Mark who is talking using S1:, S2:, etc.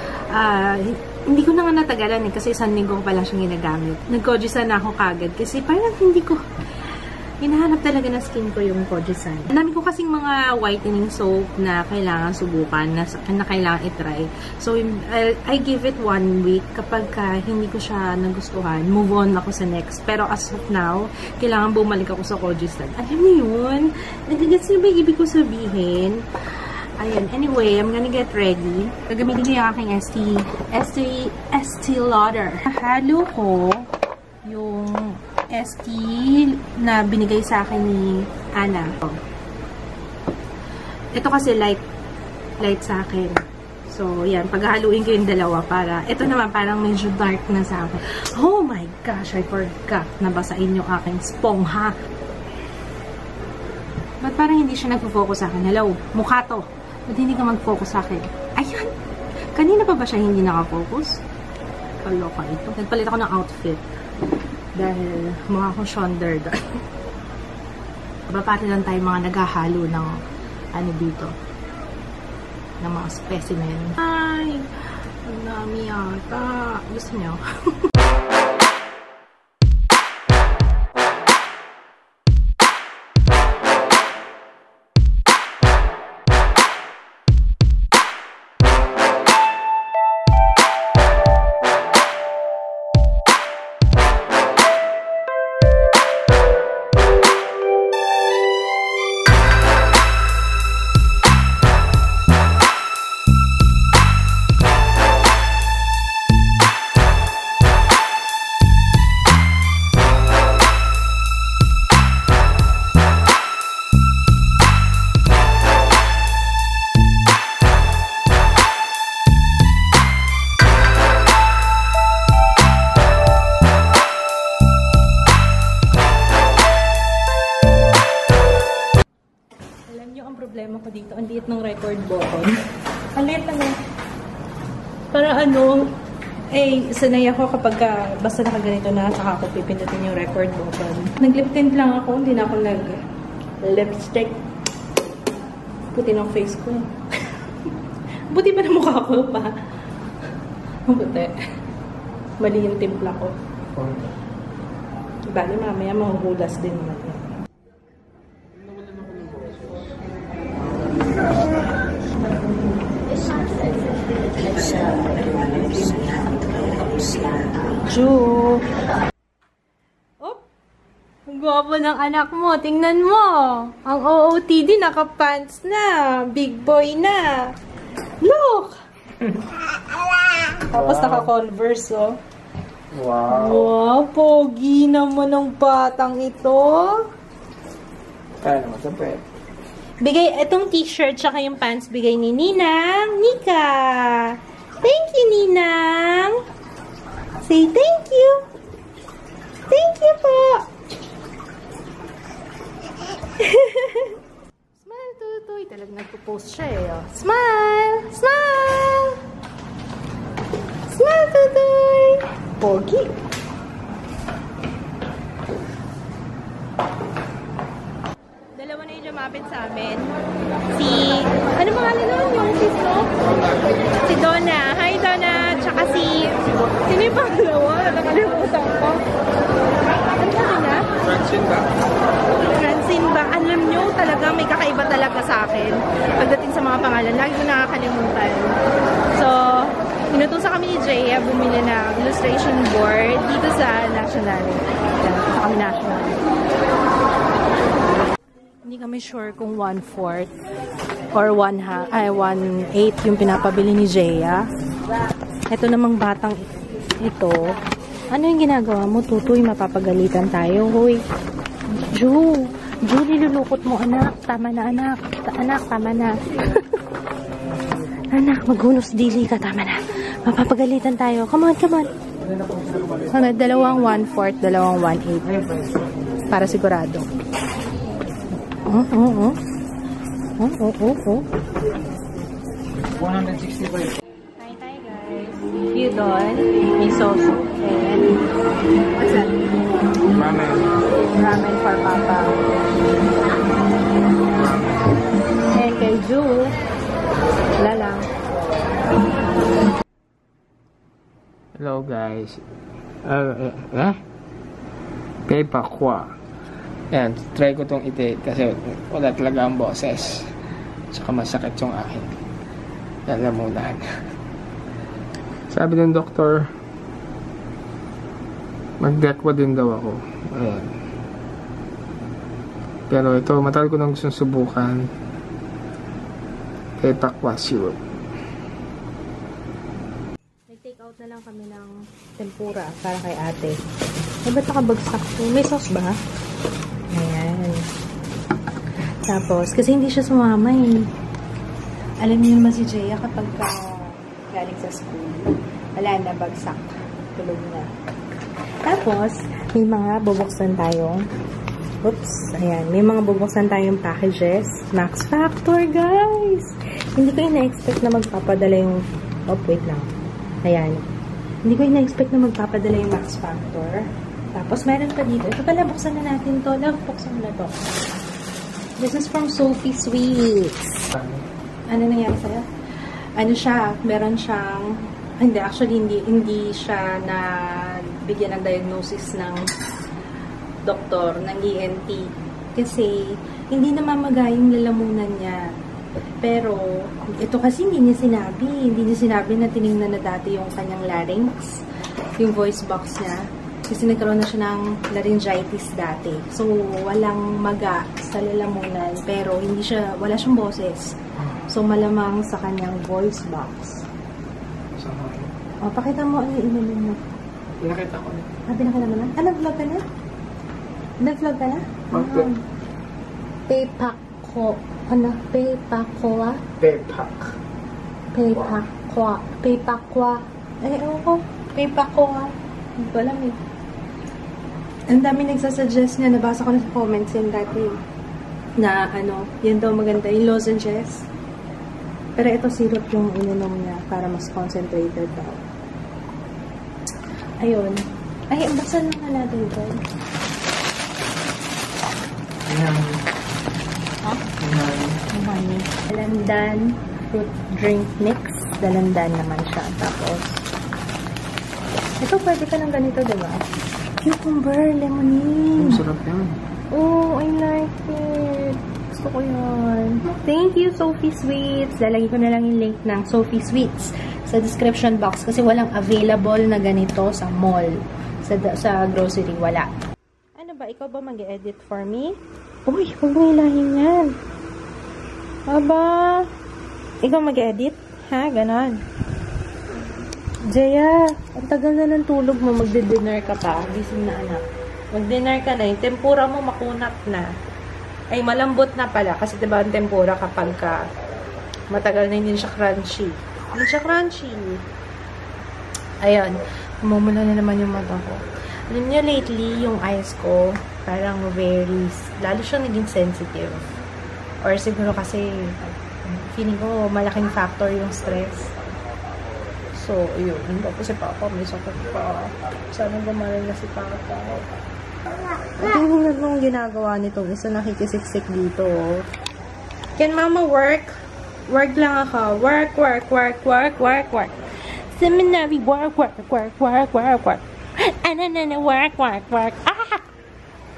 S1: ah, hindi ko na nga natagalan eh, kasi isang linggo ko pa lang siyang ginagamit. Nag-Kojisan na ako kagad kasi parang hindi ko, hinahanap talaga na skin ko yung Kojisan. Dami ko kasing mga whitening soap na kailangan subukan, na, na kailangan itry. So, I, I give it one week. Kapag ka hindi ko siya nagustuhan, move on ako sa next. Pero as of now, kailangan bumalik ako sa Kojisan. Alam niyo yun? Nagagets niyo ba ibig ko sabihin? Ayan. Anyway, I'm gonna get ready. Gagamitin ko yung aking ST, ST, ST Lauder. Halo ko yung ST na binigay sa akin ni Ana. ito kasi light, light sa akin. So, yan, paghahaluin ko yung dalawa para, ito naman parang medyo dark na sa akin. Oh my gosh, I forgot na basain yung aking spongha. Ba't parang hindi siya nagpo-focus sa akin? Hello, mukha to. Ba't hindi ka mag-focus sa akin? Ayan! Kanina pa ba siya hindi nakafocus? Kaloka ito. Nagpalit ako ng outfit. Dahil mukha akong Shonder doon. Bapati lang tayo mga naghahalo ng ano dito. Ng mga specimen. Ay! Ang dami yata. Gusto niyo? ang liit ng record button. ang liit lang eh. Para ano, eh, sanay ako kapag uh, basta nakaganito na, saka ako pipindutin yung record button. Nag-lip tint lang ako, hindi na ako nag-lipstick. Puti ng face ko. Buti pa na mukha ko pa. Buti. Mali yung timpla ko. Bali, mamaya mahuhulas din naman Ju. Oh, ang gwapo ng anak mo. Tingnan mo. Ang OOTD nakapants na. Big boy na. Look! Tapos naka-converse, oh.
S2: Wow.
S1: Wow, pogi naman ng batang ito.
S2: Kaya naman sa pwede.
S1: Bigay, itong t-shirt tsaka yung pants, bigay ni Ninang Nika. Thank you, Ninang. Say thank you. Thank you po. Smile, Tutoy. Talagang nagpo-post siya eh. oh. Smile! Smile! Smile, Tutoy! Pogi. Dalawa na yung lumapit sa amin. Si, ano pangalan nun? Yung mo? Si Donna. Hi, si, sino yung pangalawa? Nakalimutan ko. Ano sabi na?
S2: Francine ba?
S1: Francine ba? Alam nyo, talaga may kakaiba talaga sa akin. Pagdating sa mga pangalan, lagi ko nakakalimutan. So, inutusan kami ni Jaya bumili ng illustration board dito sa National. Yan, sa kami National. Hindi kami sure kung 1/4 or 1 ha ay 1/8 yung pinapabili ni Jaya. Ito namang batang ito. Ano yung ginagawa mo? Tutoy, mapapagalitan tayo. Hoy. Ju, Ju, nilulukot mo anak. Tama na anak. Ta anak, tama na. anak, maghunos dili ka. Tama na. Mapapagalitan tayo. Come on, come on. Ano, dalawang 1/4, dalawang 1/8. Para sigurado. Oh, oh. Oh, oh, oh, oh.
S2: 165.
S1: Udon, miso soup, and what's that?
S2: Ramen.
S1: Ramen for Papa. And kay Ju, wala lang.
S2: Hello guys. Uh, uh, eh? Pepa Kwa. Yan, try ko tong iti kasi wala talaga ang boses. Tsaka masakit yung akin. Lalamunan. Sabi ng doktor, mag-dekwa din daw ako. Ayan. Pero ito, matagal ko nang gustong subukan. Pepa Kwa syrup.
S1: Nag-take out na lang kami ng tempura para kay ate. Eh, ba't nakabagsak to? May sauce ba? Ayan. Tapos, kasi hindi siya sumama eh. Alam niyo naman si Jaya kapag ka galing sa school, wala na, bagsak. Tulog na. Tapos, may mga bubuksan tayong Oops, ayan. May mga bubuksan tayong packages. Max Factor, guys! Hindi ko ina-expect na magpapadala yung... Oh, wait lang. Ayan. Hindi ko ina-expect na magpapadala yung Max Factor. Tapos, meron pa dito. Ito pala, buksan na natin to. Love, buksan na to. This is from Sophie Sweets. Ano nangyari sa'yo? Ano siya? Meron siyang... Hindi, actually, hindi, hindi siya na bigyan ng diagnosis ng doktor, ng ENT. Kasi, hindi namamaga yung lalamunan niya. Pero, ito kasi hindi niya sinabi. Hindi niya sinabi na tinignan na dati yung kanyang larynx, yung voice box niya. Kasi nagkaroon na siya ng laryngitis dati. So, walang maga sa lalamunan. Pero, hindi siya, wala siyang boses. So, malamang sa kanyang voice box.
S2: Sa.
S1: O, pakita mo ano yung inamin mo.
S2: Nakita ko na.
S1: Ah, pinakita mo na? Ah, nag-vlog ka na? Nag-vlog ka na?
S2: Mag-vlog.
S1: Ah. Paypako. Ano? Paypako
S2: Pepak.
S1: Paypakwa. Paypakwa. Eh, ewan ko. Paypakwa. Hindi ko alam eh. Ang dami nagsasuggest niya. Nabasa ko na sa comments yun dati. Na ano, yan daw maganda. Yung lozenges. Pero ito syrup yung ininom niya para mas concentrated daw. Ayun. Ay, lang na natin ito.
S2: Ayan.
S1: Ha? Ang honey. Dalandan fruit drink mix. Dalandan naman siya. Tapos, ito pwede ka ng ganito, di ba? Cucumber,
S2: Ang
S1: lemonade.
S2: sarap yan.
S1: Oh, I like it. Gusto ko yun. Thank you, Sophie Sweets. Lalagay ko na lang yung link ng Sophie Sweets sa description box kasi walang available na ganito sa mall. Sa, sa grocery, wala. Ano ba? Ikaw ba mag-edit for me? Uy, huwag mo ilahin yan. Aba, ikaw mag-edit? Ha? Ganon. Jaya, ang tagal na ng tulog mo. Magdi-dinner ka pa. Gising na anak. Mag-dinner ka na. Yung tempura mo makunat na. Ay, malambot na pala. Kasi diba ang tempura kapag ka matagal na hindi siya crunchy. Hindi siya crunchy. Ayun. Mumula na naman yung mata ko. Alam niyo, lately, yung eyes ko, parang very, lalo siyang naging sensitive. Or siguro kasi, feeling ko, malaking factor yung stress. So, yun. Tapos si Papa, may sakit pa. Sana gumaling na si Papa. Tingnan mo ang ginagawa nitong isa nakikisiksik dito. oh. Can Mama work? Work lang ako. Work, work, work, work, work, work. Seminary, work, work, work, work, work, work. Ano, ano, work, work, work. Ah!